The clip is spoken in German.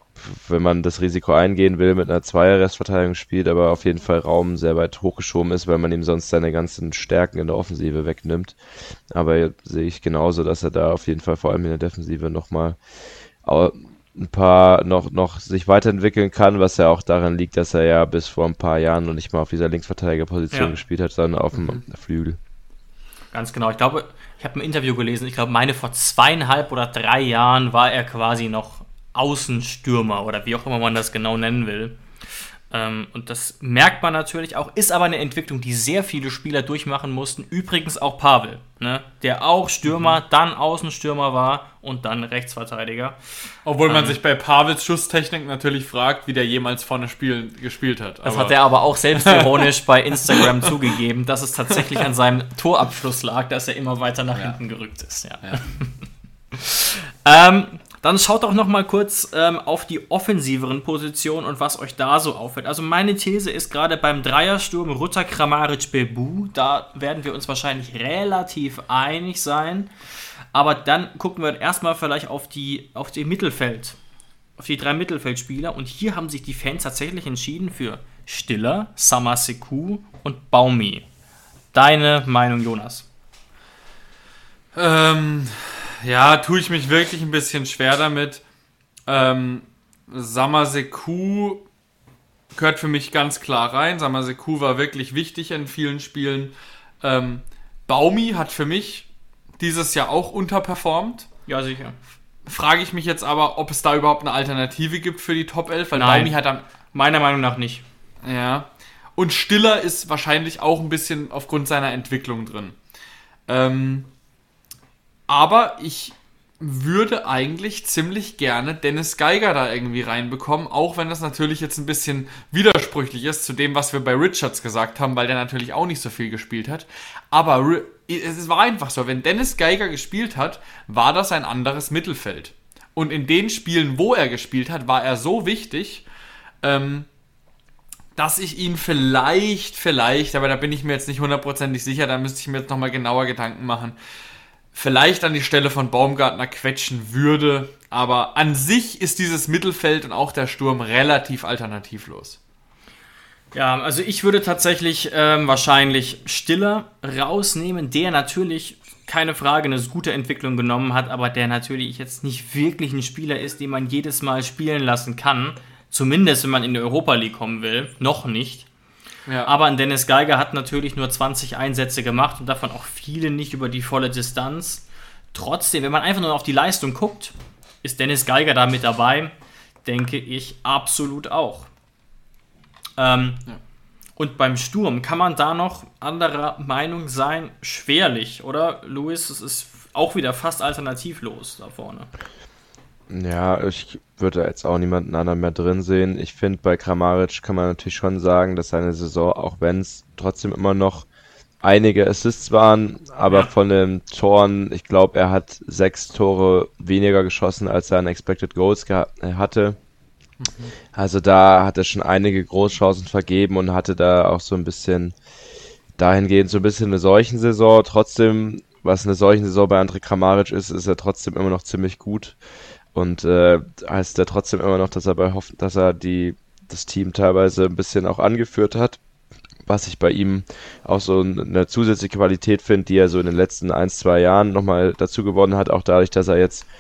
wenn man das Risiko eingehen will, mit einer Zweier-Restverteidigung spielt, aber auf jeden Fall Raum sehr weit hochgeschoben ist, weil man ihm sonst seine ganzen Stärken in der Offensive wegnimmt. Aber sehe ich genauso, dass er da auf jeden Fall vor allem in der Defensive nochmal ein paar noch, noch sich weiterentwickeln kann, was ja auch daran liegt, dass er ja bis vor ein paar Jahren noch nicht mal auf dieser Linksverteidigerposition ja. gespielt hat, sondern auf dem mhm. Flügel. Ganz genau. Ich glaube, ich habe ein Interview gelesen, ich glaube, meine vor zweieinhalb oder drei Jahren war er quasi noch Außenstürmer oder wie auch immer man das genau nennen will. Ähm, und das merkt man natürlich auch, ist aber eine Entwicklung, die sehr viele Spieler durchmachen mussten. Übrigens auch Pavel, ne? der auch Stürmer, mhm. dann Außenstürmer war und dann Rechtsverteidiger. Obwohl man ähm, sich bei Pavels Schusstechnik natürlich fragt, wie der jemals vorne spielen, gespielt hat. Das aber hat er aber auch selbstironisch bei Instagram zugegeben, dass es tatsächlich an seinem Torabschluss lag, dass er immer weiter nach ja. hinten gerückt ist. Ja. ja. ähm, dann schaut doch noch mal kurz ähm, auf die offensiveren Positionen und was euch da so auffällt. Also meine These ist gerade beim Dreiersturm Rutter, Kramaric, Bebu, da werden wir uns wahrscheinlich relativ einig sein. Aber dann gucken wir erstmal vielleicht auf die auf die Mittelfeld, auf die drei Mittelfeldspieler und hier haben sich die Fans tatsächlich entschieden für Stiller, Samaseku und Baumi. Deine Meinung, Jonas? Ähm, ja, tue ich mich wirklich ein bisschen schwer damit. Ähm, Samaseku gehört für mich ganz klar rein. Samaseku war wirklich wichtig in vielen Spielen. Ähm, Baumi hat für mich dieses Jahr auch unterperformt. Ja, sicher. Frage ich mich jetzt aber, ob es da überhaupt eine Alternative gibt für die Top 11, weil Nein, Baumi hat am. Meiner Meinung nach nicht. Ja. Und Stiller ist wahrscheinlich auch ein bisschen aufgrund seiner Entwicklung drin. Ähm, aber ich würde eigentlich ziemlich gerne Dennis Geiger da irgendwie reinbekommen, auch wenn das natürlich jetzt ein bisschen widersprüchlich ist zu dem, was wir bei Richards gesagt haben, weil der natürlich auch nicht so viel gespielt hat. Aber es war einfach so, wenn Dennis Geiger gespielt hat, war das ein anderes Mittelfeld. Und in den Spielen, wo er gespielt hat, war er so wichtig, ähm, dass ich ihn vielleicht, vielleicht, aber da bin ich mir jetzt nicht hundertprozentig sicher, da müsste ich mir jetzt nochmal genauer Gedanken machen, vielleicht an die Stelle von Baumgartner quetschen würde. Aber an sich ist dieses Mittelfeld und auch der Sturm relativ alternativlos. Ja, also ich würde tatsächlich ähm, wahrscheinlich Stiller rausnehmen, der natürlich keine Frage eine gute Entwicklung genommen hat, aber der natürlich jetzt nicht wirklich ein Spieler ist, den man jedes Mal spielen lassen kann. Zumindest wenn man in die Europa League kommen will. Noch nicht. Ja. Aber ein Dennis Geiger hat natürlich nur 20 Einsätze gemacht und davon auch viele nicht über die volle Distanz. Trotzdem, wenn man einfach nur auf die Leistung guckt, ist Dennis Geiger da mit dabei, denke ich absolut auch. Ähm, ja. Und beim Sturm, kann man da noch anderer Meinung sein? Schwerlich, oder? Luis, es ist auch wieder fast alternativlos da vorne. Ja, ich würde jetzt auch niemanden anderen mehr drin sehen. Ich finde, bei Kramaric kann man natürlich schon sagen, dass seine Saison, auch wenn es trotzdem immer noch einige Assists waren, aber ja. von den Toren, ich glaube, er hat sechs Tore weniger geschossen, als er an Expected Goals hatte. Also da hat er schon einige Großchancen vergeben und hatte da auch so ein bisschen dahingehend so ein bisschen eine Seuchensaison. Trotzdem, was eine Seuchensaison bei André Kramaric ist, ist er trotzdem immer noch ziemlich gut. Und äh, heißt er trotzdem immer noch, dass er bei Hoffen, dass er die, das Team teilweise ein bisschen auch angeführt hat. Was ich bei ihm auch so eine zusätzliche Qualität finde, die er so in den letzten ein, zwei Jahren nochmal dazu gewonnen hat, auch dadurch, dass er jetzt